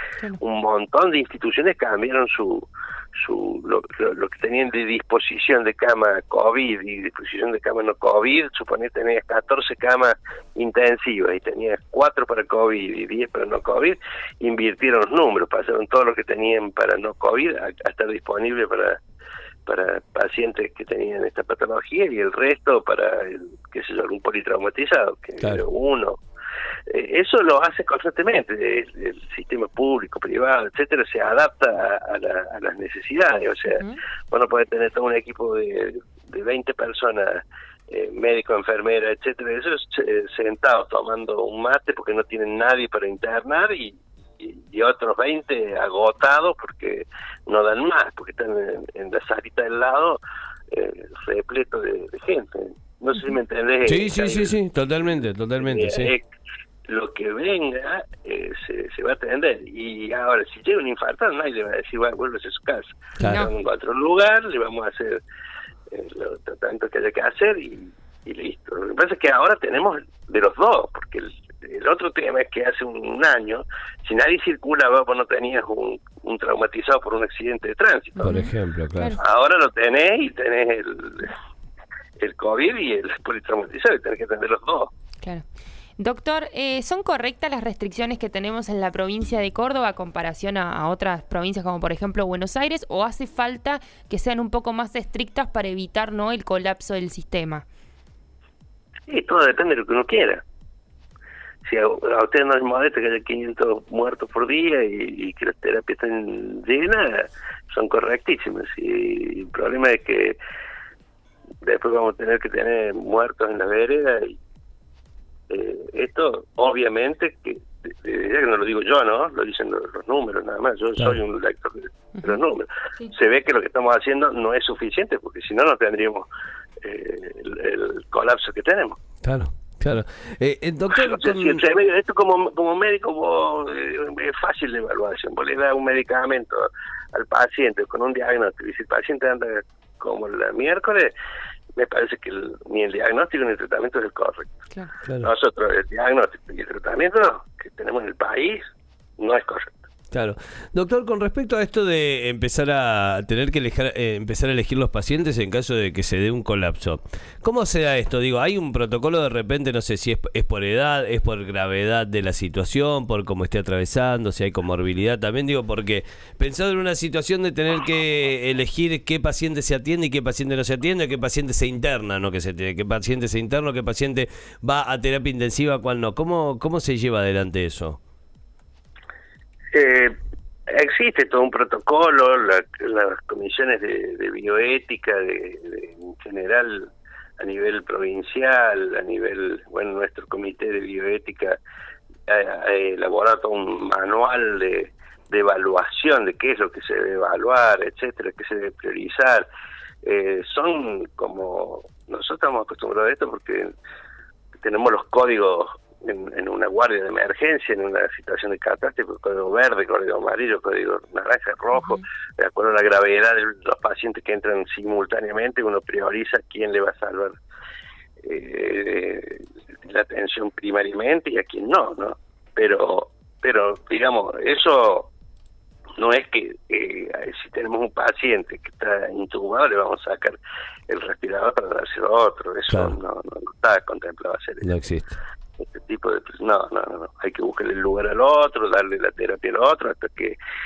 Un montón de instituciones cambiaron su, su lo, que tenían de disposición de cama COVID y disposición de cama no COVID, suponía tenías 14 camas intensivas y tenías 4 para COVID y 10 para no COVID, invirtieron los números, pasaron todo lo que tenían para no COVID a, estar disponible para para pacientes que tenían esta patología y el resto para, el, qué sé yo, un politraumatizado, que era uno. Eh, eso lo hace constantemente, el, sistema público, privado, etcétera, se adapta a, las necesidades, o sea, bueno puede tener todo un equipo de, de 20 personas eh, médico, enfermera, etcétera, esos eh, sentados tomando un mate porque no tienen nadie para internar y, y, otros 20 agotados porque no dan más, porque están en, la salita del lado eh, repleto de, gente. No sé si me entendés. Sí, sí, sí, sí, totalmente, totalmente, sí. Lo que venga se, se, va a atender. Y ahora, si llega un infarto, nadie le va a decir, bueno, vuelve a su casa. Claro. Vamos a otro lugar, le vamos a hacer lo tanto que haya que hacer y, listo. Lo que pasa es que ahora tenemos de los dos, porque el, otro tema es que hace un, año, si nadie circula, vos no tenías un, un, traumatizado por un accidente de tránsito. Por ejemplo, claro. Ahora lo tenés y tenés el, el COVID y el politraumatizado y tenés que tener los dos. Claro. Doctor, eh, ¿son correctas las restricciones que tenemos en la provincia de Córdoba a comparación a, otras provincias como por ejemplo Buenos Aires o hace falta que sean un poco más estrictas para evitar no el colapso del sistema? Sí, todo depende de lo que uno quiera. Si a, usted no es modesto que haya 500 muertos por día y, que las terapias estén llenas, son correctísimas. Y el problema es que después vamos a tener que tener muertos en la vereda y eh, esto, obviamente, que que no lo digo yo, ¿no? Lo dicen los, números nada más. Yo soy un lector de, los números. Se ve que lo que estamos haciendo no es suficiente, porque si no, no tendríamos eh, el, colapso que tenemos. Claro. Claro. Eh, eh doctor, esto como, como médico es fácil de evaluación. Vos le das un medicamento al paciente con un diagnóstico y si el paciente anda como el miércoles, me parece que ni el diagnóstico ni el tratamiento es el correcto. Nosotros, el diagnóstico y el tratamiento que tenemos en el país no es correcto. Claro. Doctor, con respecto a esto de empezar a tener que eh, empezar a elegir los pacientes en caso de que se dé un colapso, ¿cómo se da esto? Digo, ¿hay un protocolo de repente, no sé si es, por edad, es por gravedad de la situación, por cómo esté atravesando, si hay comorbilidad también? Digo, porque pensado en una situación de tener que elegir qué paciente se atiende y qué paciente no se atiende, qué paciente se interna, no que se qué paciente se interna, qué paciente va a terapia intensiva, cuál no. ¿Cómo, cómo se lleva adelante eso? Eh, existe todo un protocolo, las comisiones de, bioética de, en general a nivel provincial, a nivel, bueno, nuestro comité de bioética ha, elaborado todo un manual de, evaluación de qué es lo que se debe evaluar, etcétera, qué se debe priorizar. Eh, son como, nosotros estamos acostumbrados a esto porque tenemos los códigos en, una guardia de emergencia, en una situación de catástrofe, código verde, código amarillo, código naranja, rojo, de acuerdo a la gravedad de los pacientes que entran simultáneamente, uno prioriza quién le va a salvar eh, la atención primariamente y a quién no, ¿no? Pero, pero digamos, eso no es que si tenemos un paciente que está intubado le vamos a sacar el respirador para dárselo a otro, eso no, no, está contemplado hacer No existe este tipo de no, no, no, hay que buscarle el lugar al otro, darle la terapia al otro, hasta que